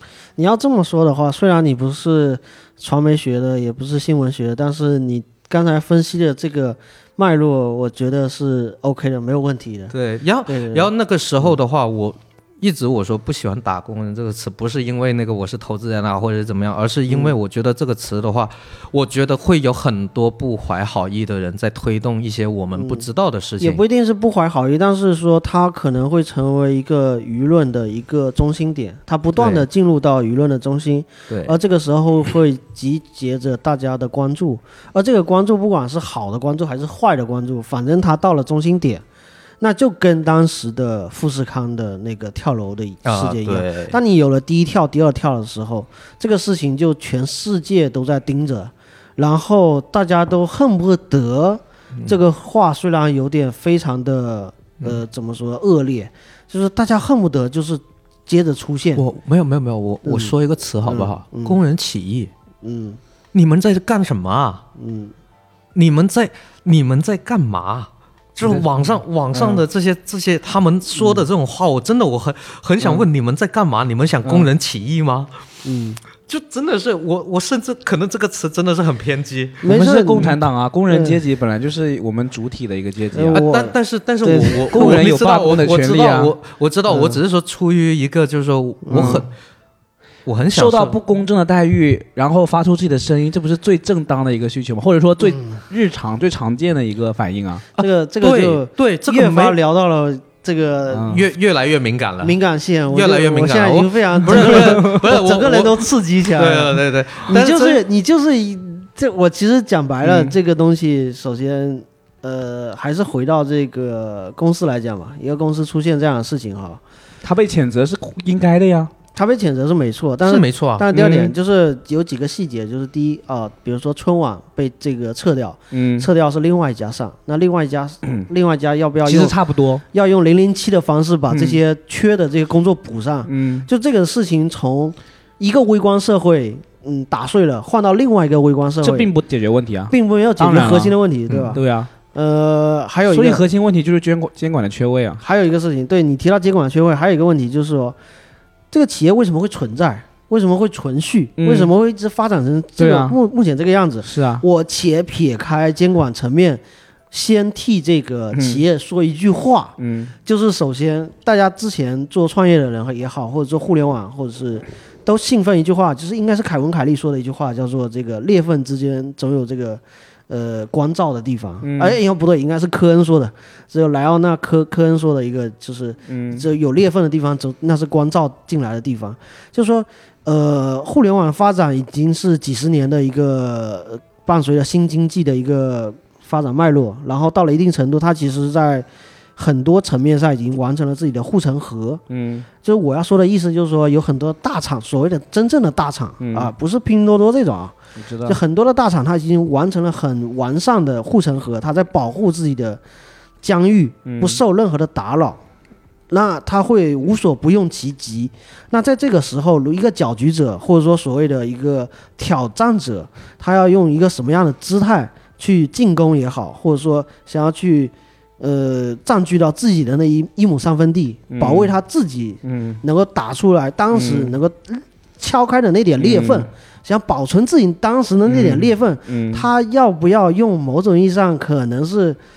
你要这么说的话，虽然你不是传媒学的，也不是新闻学的，但是你刚才分析的这个脉络，我觉得是 OK 的，没有问题的。对，然后对对对然后那个时候的话，我一直我说不喜欢“打工人”这个词，不是因为那个我是投资人啊，或者是怎么样，而是因为我觉得这个词的话，我觉得会有很多不怀好意的人在推动一些我们不知道的事情。也不一定是不怀好意，但是说它可能会成为一个舆论的一个中心点，它不断的对进入到舆论的中心，对，而这个时候会集结着大家的关注，而这个关注不管是好的关注还是坏的关注，反正它到了中心点，那就跟当时的富士康的那个跳楼的事啊，件一样。对，当你有了第一跳、第二跳的时候，这个事情就全世界都在盯着，然后大家都恨不得。这个话虽然有点非常的嗯呃，怎么说恶劣，就是大家恨不得就是接着出现。我没有没有没有，我嗯我说一个词好不好？工人起义，嗯你们在干什么啊？嗯，你们在你们在干嘛？就是网上嗯网上的这些、这些他们说的这种话，我真的我很很嗯想问你们在干嘛？你们想工人起义吗？嗯，就真的是我我甚至可能这个词真的是很偏激。没我们事是，共产党啊，工人阶级本来就是我们主体的一个阶级呃啊。啊我，但但是但是我对我工人我有知道罢工的我我知权利啊道我我知道，我只是说出于一个就是说我很、我很想嗯受到说不公正的待遇，然后发出自己的声音，这不是最正当的一个需求吗？或者说最嗯日常、最常见的一个反应啊？这个这个就对对这越个没发聊到了这个嗯越越来越敏感了。敏感线，我就越来越敏感我现在已经非常 不是不是不是，我 整个人都刺激起对来了。对对对，你但就是你就是一这，我其实讲白了，嗯这个东西首先。呃，还是回到这个公司来讲吧。一个公司出现这样的事情哈，他被谴责是应该的呀。他被谴责是没错，但是是没错啊，但是第二点嗯就是有几个细节，就是第一啊，比如说春晚被这个撤掉，嗯，撤掉是另外一家上，那另外一家嗯另外一家要不要其实用差不多。要用零零七的方式把这些缺的这些工作补上？嗯，就这个事情从一个微观社会嗯打碎了，换到另外一个微观社这会，并不解决问题啊。并没有解当决然了核心的问题，对吧？对啊，呃，还有一所以个核心问题就是监管监管的缺位啊。还有一个事情，对你提到监管学会，还有一个问题就是说，这个企业为什么会存在？为什么会存续？嗯为什么会一直发展成这对个啊目、目前这个样子？是啊，我且撇开监管层面，先替这个企业说一句话，嗯，就是首先大家之前做创业的人也好，或者做互联网，或者是都兴奋一句话，就是应该是凯文凯利说的一句话，叫做这个裂缝之间总有这个。呃，光照的地方，嗯哎，应该不对，应该是科恩说的，只有莱奥纳科科恩说的一个，就是，这有裂缝的地方，总那是光照进来的地方。就是说，呃，互联网发展已经是几十年的一个呃伴随着新经济的一个发展脉络，然后到了一定程度，它其实在很多层面上已经完成了自己的护城河。嗯，就是我要说的意思，就是说有很多大厂，所谓的真正的大厂、嗯啊，不是拼多多这种啊，你知道就。很多的大厂它已经完成了很完善的护城河，它在保护自己的疆域嗯不受任何的打扰。那它会无所不用其极。那在这个时候，如一个搅局者或者说所谓的一个挑战者，他要用一个什么样的姿态去进攻也好，或者说想要去呃占据到自己的那一一亩三分地，保卫他自己嗯能够打出来，当时能够敲开的那点裂缝，嗯想保存自己当时的那点裂缝，嗯，他要不要用某种意义上可能是，